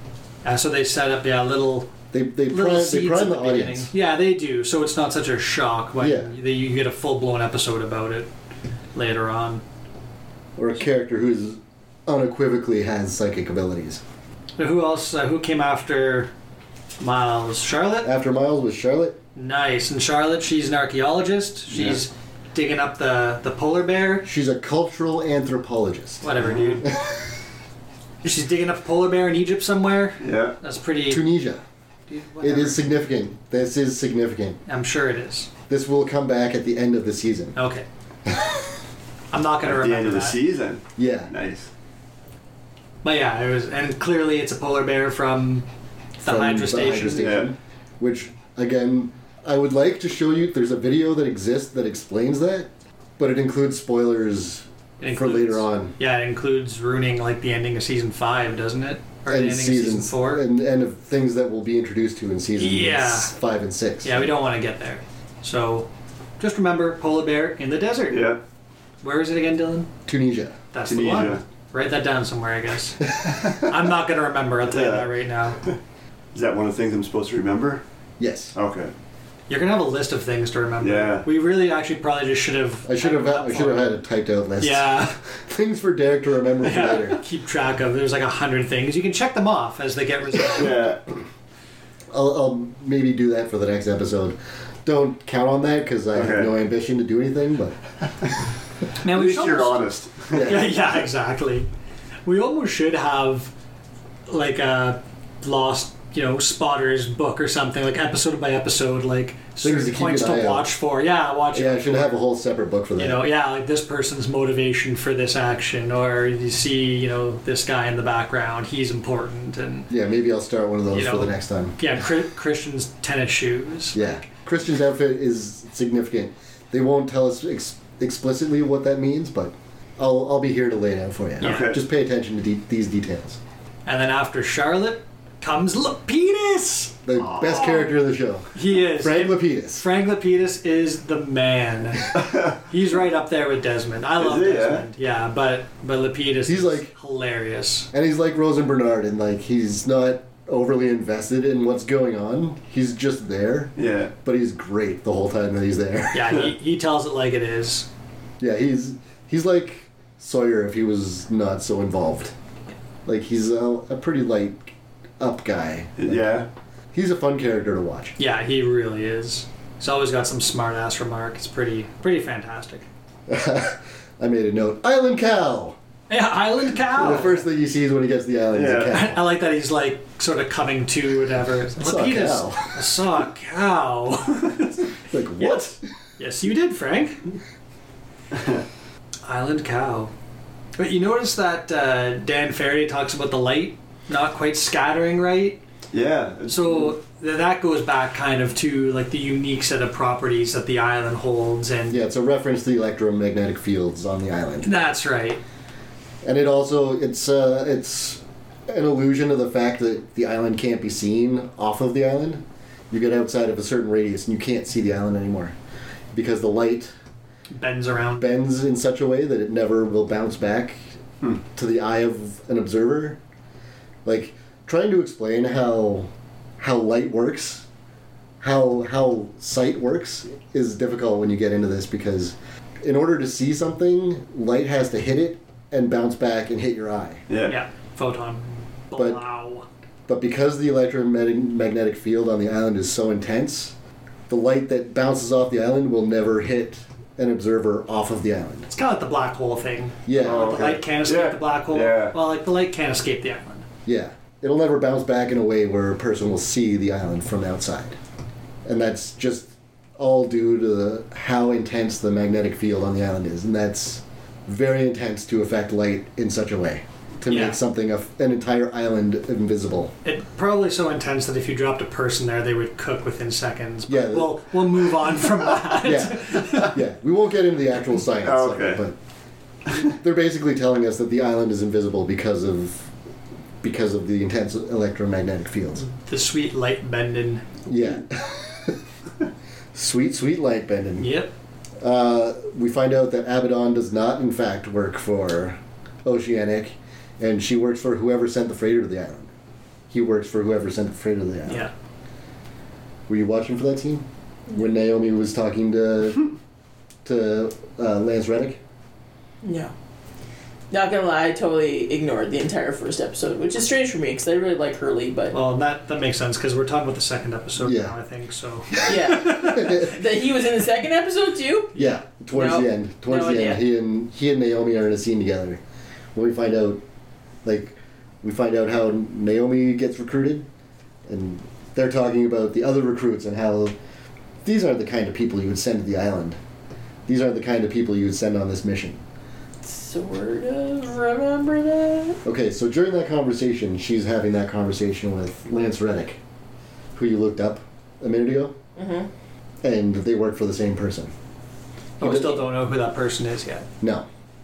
Yeah, so they set up yeah little They, they little prime, they seeds prime at the, the beginning. audience. Yeah, they do. So it's not such a shock when Yeah. they, you get a full blown episode about it later on. Or a character who's unequivocally has psychic abilities. So who else? Uh, who came after Miles? Charlotte. After Miles was Charlotte. Nice. And Charlotte, she's an archaeologist. She's digging up the the polar bear. She's a cultural anthropologist. Whatever, dude. she's digging up a polar bear in Egypt somewhere. Yeah. That's pretty. Tunisia. dude, It whatever. is significant. This is significant. I'm sure it is. This will come back at the end of the season. Okay. I'm not gonna At remember the end of the that. season. Yeah. Nice. But yeah, it was, and clearly it's a polar bear from the From Hydra the Station. Hydra Station. Yeah. Which, again, I would like to show you. There's a video that exists that explains that, but it includes spoilers It for includes- later on. Yeah, it includes ruining like the ending of season five, doesn't it? Or the ending of season four. And, and of things that we'll be introduced to in season Yeah. five and six. yeah, we don't want to get there. So just remember polar bear in the desert. Yeah. Where is it again, Dylan? Tunisia. That's the Tunisia. one. Write that down somewhere, I guess. I'm not gonna remember. I'll tell you Yeah. that right now. Is that one of the things I'm supposed to remember? Yes. Okay. You're gonna have a list of things to remember. Yeah. We really actually probably just should have. I should have. had I should have had a typed out list. Yeah. Things for Derek to remember for yeah. later. Keep track of. There's like a hundred things. You can check them off as they get resolved. Yeah. I'll, I'll maybe do that for the next episode. Don't count on that because I have Okay. no ambition to do anything. But Man, At we least should you're almost- honest. yeah, yeah, exactly. We almost should have like a lost, you know, spotters book or something, like episode by episode, like certain to keep points an to eye out. watch for. Yeah, watch. yeah, I should have a whole separate book for that. You know, yeah, like this person's motivation for this action, or you see, you know, this guy in the background, he's important, and yeah, maybe I'll start one of those You for know. the next time. yeah, Chri- Christian's tennis shoes. Yeah, Christian's outfit is significant. They won't tell us ex- explicitly what that means, but I'll I'll be here to lay it out for you. Yeah. Okay. Just pay attention to de- these details. And then after Charlotte comes Lapidus. The best character in the show, He is Frank Lapidus. Frank Lapidus is the man. He's right up there with Desmond. I love he, yeah? Desmond. Yeah? but but Lapidus He's is like- hilarious. And he's like Rosen Bernard, and like he's not overly invested in what's going on. He's just there, Yeah. but he's great the whole time that he's there. Yeah, he, he tells it like it is. Yeah, he's he's like Sawyer if he was not so involved. Like he's a, a pretty light up guy. Yeah. He's a fun character to watch. Yeah, he really is. He's always got some smart ass remark. It's pretty pretty fantastic. I made a note. Island cow. Yeah, Island Cow. The first thing you see is when he gets to the island is a cow. Yeah. I like that he's like sort of coming to whatever. saw a Lapidus, cow. I saw a cow. It's like what? Yes. Yes, you did, Frank. Island cow. But you notice that uh, Dan Ferry talks about the light not quite scattering right. Yeah. It's- So Mm-hmm. th- that goes back kind of to like the unique set of properties that the island holds, and Yeah, it's a reference to the electromagnetic fields on the island. that's right. and it also it's uh, it's an illusion of the fact that the island can't be seen off of the island. You get outside of a certain radius and you can't see the island anymore because the light Bends around. bends in such a way that it never will bounce back Hmm. to the eye of an observer. Like trying to explain how how light works, how how sight works is difficult when you get into this because in order to see something, light has to hit it and bounce back and hit your eye. Yeah. Yeah, photon. But- Blow. But because the electromagnetic field on the island is so intense, the light that bounces off the island will never hit an observer off of the island. It's kind of like the black hole thing. Yeah. Oh, The okay. light can't escape Yeah. the black hole. Yeah. Well, like the light can't escape the island. Yeah. It'll never bounce back in a way where a person will see the island from outside. And that's just all due to the, how intense the magnetic field on the island is. And that's very intense to affect light in such a way to Yeah. make something, of an entire island, invisible. It probably so intense that if you dropped a person there, they would cook within seconds. But Yeah. We'll we'll move on from that. Yeah. yeah. We won't get into the actual science Oh, of it, okay. but they're basically telling us that the island is invisible because of because of the intense electromagnetic fields. The sweet light bending. Yeah. sweet, sweet light bending. Yep. Uh, we find out that Abaddon does not, in fact, work for Oceanic, and she works for whoever sent the freighter to the island. He works for whoever sent the freighter to the island. Yeah. Were you watching for that team? When Naomi was talking to to uh, Lance Reddick? No. Not gonna lie, I totally ignored the entire first episode, which is strange for me because I really like Hurley, but Well, that that makes sense because we're talking about the second episode Yeah. now. I think so. yeah, that he was in the second episode too. Yeah, towards No. the end. Towards No the idea. end, he and he and Naomi are in a scene together. When we find out, like, we find out how Naomi gets recruited, and they're talking about the other recruits and how these aren't the kind of people you would send to the island. These aren't the kind of people you would send on this mission. Sort of remember that. Okay, so during that conversation, she's having that conversation with Lance Reddick, who you looked up a minute ago, Mm-hmm. and they work for the same person. But we still don't know who that person is yet. No,